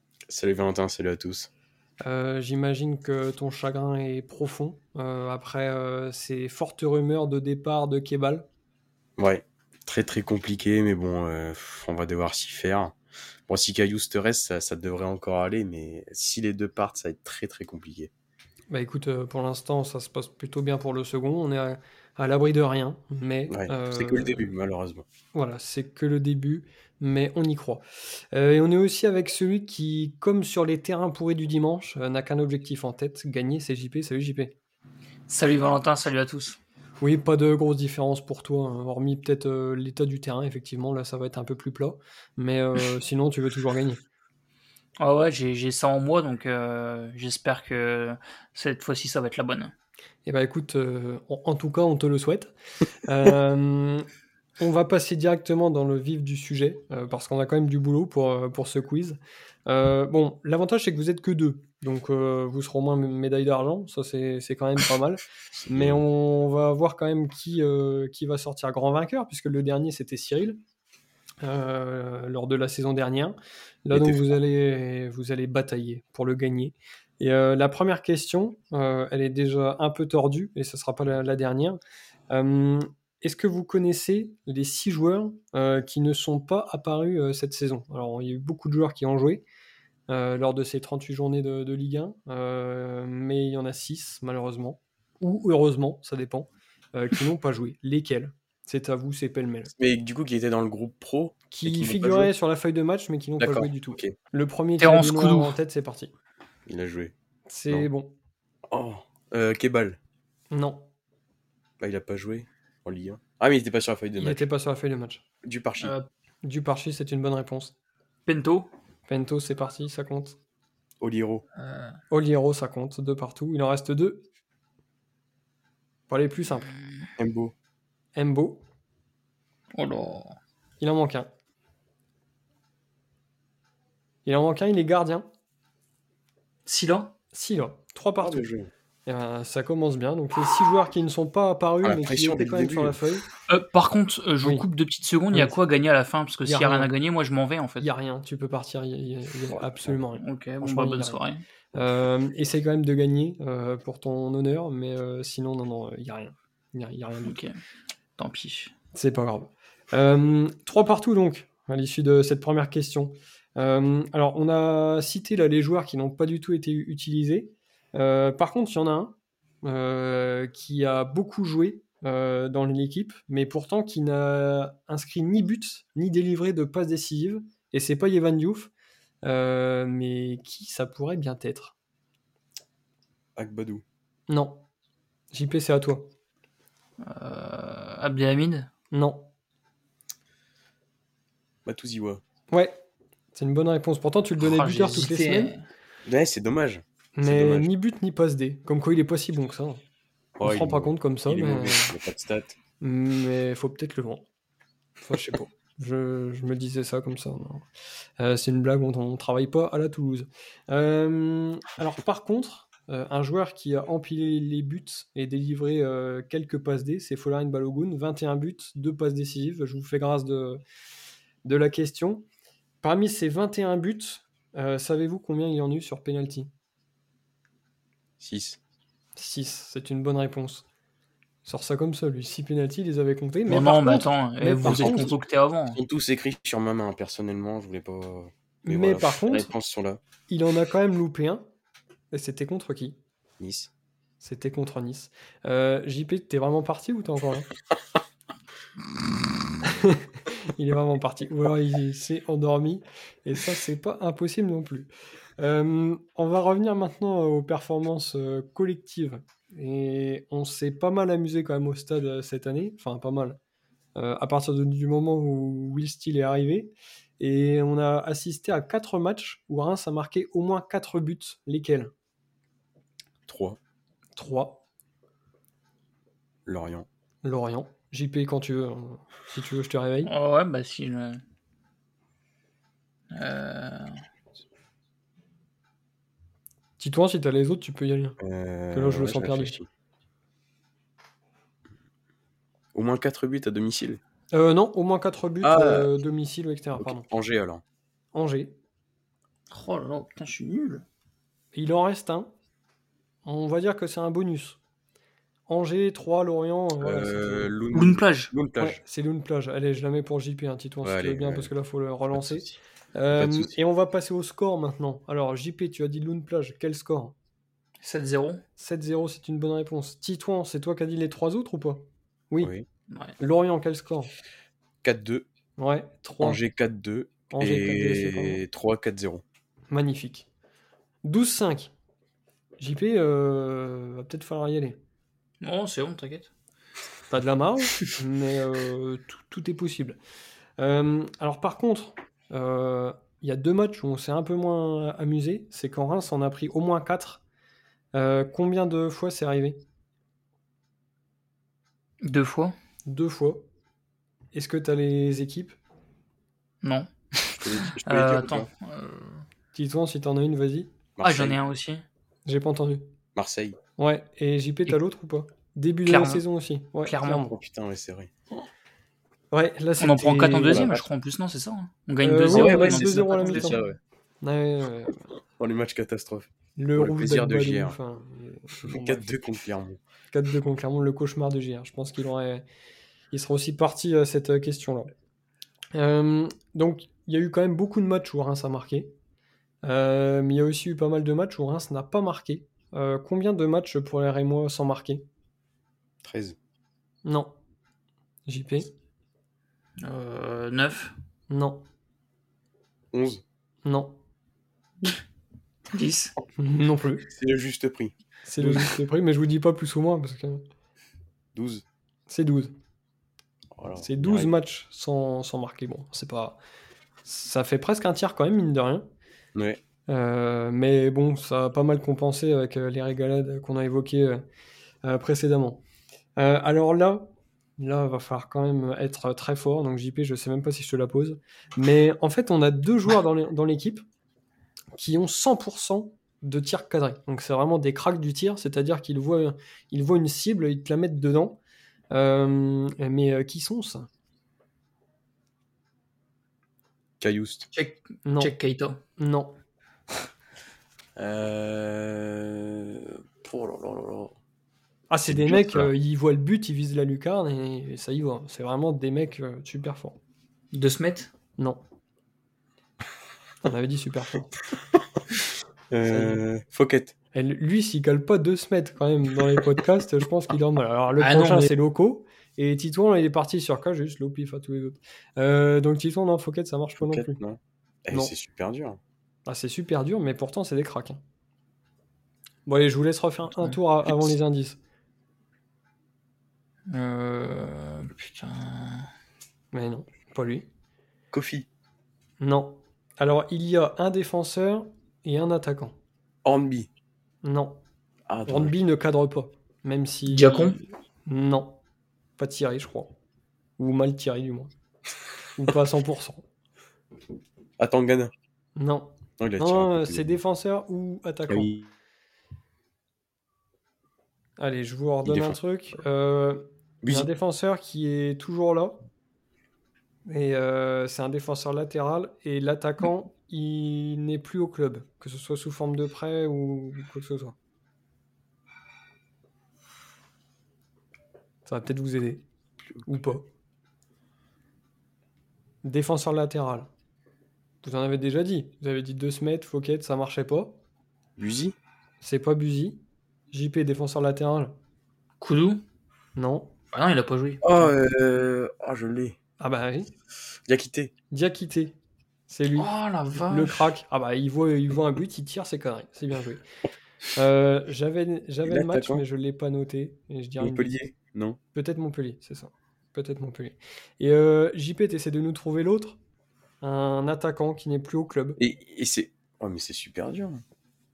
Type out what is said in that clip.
Salut Valentin, salut à tous. Euh, J'imagine que ton chagrin est profond euh, après euh, ces fortes rumeurs de départ de Kebal. Ouais, très très compliqué, mais bon, euh, pff, on va devoir s'y faire. Bon, si Cailloux te reste, ça, ça devrait encore aller, mais si les deux partent, ça va être très très compliqué. Bah écoute, euh, pour l'instant, ça se passe plutôt bien pour le second. On est à, à l'abri de rien, mais Ouais, euh, c'est que le début, malheureusement. Voilà, c'est que le début, mais on y croit. Euh, et on est aussi avec celui qui, comme sur les terrains pourris du dimanche, euh, n'a qu'un objectif en tête, gagner, c'est JP. Salut JP. Salut Valentin, salut à tous. Oui, pas de grosse différence pour toi, hein, hormis peut-être euh, l'état du terrain, effectivement, là ça va être un peu plus plat, mais euh, sinon tu veux toujours gagner. Ah ouais, j'ai j'ai ça en moi, donc euh, j'espère que cette fois-ci, ça va être la bonne. Eh ben écoute, euh, en, en tout cas, on te le souhaite. Euh, on va passer directement dans le vif du sujet, euh, parce qu'on a quand même du boulot pour, euh, pour ce quiz. Euh, bon, l'avantage, c'est que vous êtes que deux. Donc, euh, vous serez au moins médaille d'argent. Ça, c'est c'est quand même pas mal. Mais on va voir quand même qui, euh, qui va sortir grand vainqueur, puisque le dernier, c'était Cyril, euh, lors de la saison dernière. Là, Il donc, était vous allez, vous allez batailler pour le gagner. Et euh, la première question, euh, elle est déjà un peu tordue, et ce ne sera pas la, la dernière. Euh, Est-ce que vous connaissez les six joueurs euh, qui ne sont pas apparus euh, cette saison Alors, il y a eu beaucoup de joueurs qui ont joué euh, lors de ces 38 journées de, de Ligue 1, euh, mais il y en a six, malheureusement, ou heureusement, ça dépend, euh, qui n'ont pas joué. Lesquels C'est à vous, c'est pêle-mêle. Mais du coup, qui était dans le groupe pro Et qui n'ont Qui pas figuraient joué sur la feuille de match, mais qui n'ont pas D'accord, joué du tout. ok, Le premier qui a Terence du noir Koudou. en tête, c'est parti. il a joué. C'est bon. Oh, euh, Kebal, Non, bah, il a pas joué en Ligue 1. Ah, mais il était pas sur la feuille de il match. n'était pas sur la feuille de match. Du parchi. Euh, Du parchi, c'est une bonne réponse. Pento, Pento, c'est parti, ça compte. Oliro. euh, Oliero, ça compte, deux partout. Il en reste deux. Pour les plus simples. Embo. Mbo, oh là. il en manque un. Il en manque un, il est gardien. Scylla, Sila, trois Ah, partout. bien joué. Eh ben, ça commence bien. Donc les six joueurs qui ne sont pas apparus, Ah, la mais qui pression étaient dès le quand même début. sur la feuille, Euh, par contre, euh, je vous Oui. coupe deux petites secondes, il y a Oui. quoi à gagner à la fin Parce Y que a s'il n'y a rien rien. à gagner, moi je m'en vais en fait. il n'y a rien. Tu peux partir, il n'y a, il y a absolument rien. Ok, bon, Franchement, y a bah, rien. bonne soirée. Euh, essaye quand même de gagner euh, pour ton honneur, mais euh, sinon, non, non, il n'y a rien. Il n'y a, il y a rien du tout. Ok, tant pis. C'est pas grave. Euh, trois partout donc, à l'issue de cette première question. Euh, alors, on a cité là les joueurs qui n'ont pas du tout été u- utilisés. Euh, par contre, il y en a un euh, qui a beaucoup joué euh, dans l'équipe, mais pourtant qui n'a inscrit ni but ni délivré de passe décisive. Et c'est pas Yevan Diouf, euh, mais qui ça pourrait bien être Akbadou. Non. JP, c'est à toi. Euh, Abdelhamid, Non. Matouziwa. Ouais, c'est une bonne réponse. Pourtant, tu le donnais Ah, Oh, buteur j'ai toutes les hésité. semaines. Ouais, c'est dommage. hein. Mais C'est dommage. ni but ni passe D. Comme quoi, il est pas si bon que ça. hein. On Oh, se rend il est pas mauvais. compte comme ça, Il est mais, mauvais, il a pas de stats. mais faut peut-être le vendre. Enfin, je sais pas. Je, je me disais ça comme ça. non. Euh, c'est une blague, on, on travaille pas à la Toulouse. Euh, alors, par contre, euh, un joueur qui a empilé les buts et délivré euh, quelques passes D, c'est Folarin Balogun. 21 buts, 2 passes décisives. Je vous fais grâce de, de la question. Parmi ces 21 buts, euh, savez-vous combien il y en a eu sur penalty 6. 6, c'est une bonne réponse. Sort ça comme ça, lui. 6 pénalty, il les avait comptés. Mais Non, par non, mais contre, attends, mais eh, par vous êtes contre- convoqué avant. Ils sont tous écrits sur ma main, hein, personnellement, je voulais pas. mais voilà, par Les contre, réponses sont là. il en a quand même loupé un. Et c'était contre qui Nice. C'était contre Nice. Euh, JP, t'es vraiment parti ou t'es encore là Il est vraiment parti. Ou alors il s'est endormi. Et ça, c'est pas impossible non plus. Euh, on va revenir maintenant aux performances euh, collectives. Et on s'est pas mal amusé quand même au stade euh, cette année. Enfin, pas mal. Euh, à partir de- du moment où Will Steele est arrivé. Et on a assisté à quatre matchs où Reims a marqué au moins quatre buts. Lesquels 3. 3. Lorient. Lorient. JP quand tu veux. hein. Si tu veux, je te réveille. Oh, ouais, bah si. je- Euh, Titouan, si t'as les autres, tu peux y aller. Euh, Que là, je le ouais, sens perdu. réfléchis. Au moins 4 buts à domicile. Euh, non, au moins 4 buts, Ah. euh, domicile ou extérieur. Ok, Pardon. Angers alors. Angers. Oh là là, putain, je suis nul. Il en reste un. On va dire que c'est un bonus. Angers, 3, Lorient. voilà, Euh, c'était- Lund- Lune plage. Lund Ouais, plage. c'est Lune Plage. Allez, je la mets pour JP, un Titouan, Ouais, si tu veux allez, bien, ouais. parce que là, faut le relancer. Pas Euh, de souci. et on va passer au score maintenant. Alors, JP, tu as dit Lune Plage. Quel score 7-0. 7-0, c'est une bonne réponse. Titouan, c'est toi qui as dit les trois autres ou pas Oui. Oui. Ouais. Lorient, quel score 4-2. Ouais, 3. Angers 4-2. Angers, 4-2, c'est Et 3-4-0. pas bon. Magnifique. 12-5. JP, euh, va peut-être falloir y aller. Non, c'est bon, t'inquiète. Pas de la marge, mais euh, tout, tout est possible. Euh, alors par contre, euh, il y a deux matchs où on s'est un peu moins amusé. C'est quand Reims en a pris au moins 4. combien de fois c'est arrivé Deux fois Deux fois. Est-ce que tu as les équipes Non. Je peux les- je peux les Euh, dire ou attends. pas Euh, Titouan, si t'en as une, vas-y. Ah, Marseille. j'en ai un aussi. J'ai pas entendu. Marseille. Ouais, et JP, t'as Et- l'autre ou pas Début de Clermont. la saison aussi. Ouais, Clermont. Oh putain, ouais, c'est vrai. Ouais, là, On en prend 4 en c'était- deuxième, voilà. je crois, en plus, non, c'est ça hein On gagne Euh, 2-0. ouais, on ouais, en c'est plus, 2-0 à la on en C'est mi-temps. plus. ça, ouais. Ouais, ouais, ouais. Dans les matchs catastrophes. Le, Pour le rouge plaisir de d'Agba, JR. ouf, hein. Bon, bref. 4-2 contre Clermont. 4-2 contre Clermont, le cauchemar de JR. Je pense qu'il aurait... Il sera aussi parti à cette euh, question-là. Euh, donc, il y a eu quand même beaucoup de matchs où Reims a marqué. Euh, mais il y a aussi eu pas mal de matchs où Reims n'a pas marqué. Euh, combien de matchs pour les Rémois sans marquer 13. Non. JP Euh, 9, Non. 11. Non. 10. Non plus. C'est le juste prix. C'est le juste prix, mais je vous dis pas plus ou moins parce que 12. c'est 12. Voilà, C'est on y 12 arrive. matchs sans, sans marquer. Bon, c'est pas. Ça fait presque un tiers quand même, mine de rien. Ouais. Euh, mais bon, ça a pas mal compensé avec euh, les régalades qu'on a évoquées euh, euh, précédemment. Euh, alors là, là, va falloir quand même être très fort. Donc JP, je sais même pas si je te la pose. Mais en fait, on a deux joueurs dans l'é- dans l'équipe qui ont 100% de tirs cadrés. Donc c'est vraiment des cracks du tir, c'est-à-dire qu'ils voient, ils voient une cible, ils te la mettent dedans. Euh, mais euh, qui sont-ce Caillouste. Check, Non, check Kaito. non. Euh... Oh là là là là. Ah, c'est C'est des dur, mecs, ça. euh, ils voient le but, ils visent la lucarne et, et ça y va. C'est vraiment des mecs euh, super forts. De Smet Non. On avait dit super fort. Euh... Fouquet. Et lui, s'il cale pas deux semaines quand même dans les podcasts, je pense qu'il est en mal. Alors le Ah non, prochain, mais- c'est Loco. Et Titouan, là, il est parti sur quoi Juste Lopif à tous les autres. Euh, donc Titouan, non, Fouquet, ça marche pas non Fouquet, plus. non. Eh, Non. C'est super dur. Ah, c'est super dur, mais pourtant, c'est des cracks. hein. Bon, allez, je vous laisse refaire un tour a- avant les indices. euh, Putain. Mais non, pas lui. Kofi. Non. Alors, il y a un défenseur et un attaquant. Hornby. Non. Ah, dommage. Hornby ne cadre pas. Même si. Diacon Non. Pas tiré, je crois. Ou mal tiré, du moins. Ou pas à 100%. Attends, Ghana. Non. Non, il a tiré un Non, coup euh, de c'est pied. défenseur ou Ah attaquant. oui. Allez, je vous redonne un défend. truc. Euh, il y a un Buzy. défenseur qui est toujours là. Et euh, c'est un défenseur latéral. Et l'attaquant, il n'est plus au club. Que ce soit sous forme de prêt ou quoi que ce soit. Ça va peut-être vous aider. Ou pas. Défenseur latéral. Vous en avez déjà dit. Vous avez dit deux semaines, Fouquet, ça marchait pas. Buzy. C'est pas Buzy. JP, défenseur latéral. Koudou Non. Ah non, il a pas joué. Oh, euh... oh, je l'ai. Ah bah oui. Diakité. Diakité. C'est lui. Oh la vache. le crack. Ah bah il voit, il voit un but, il tire, c'est connerie. C'est bien joué. Euh, j'avais j'avais le match, L'attaquant. mais je l'ai pas noté. Et je dirais une- Montpellier. Non. Peut-être Montpellier, c'est ça. Peut-être Montpellier. Et euh, JP, t'essaies de nous trouver l'autre Un attaquant qui n'est plus au club. Et, et c'est. Oh, mais c'est super dur.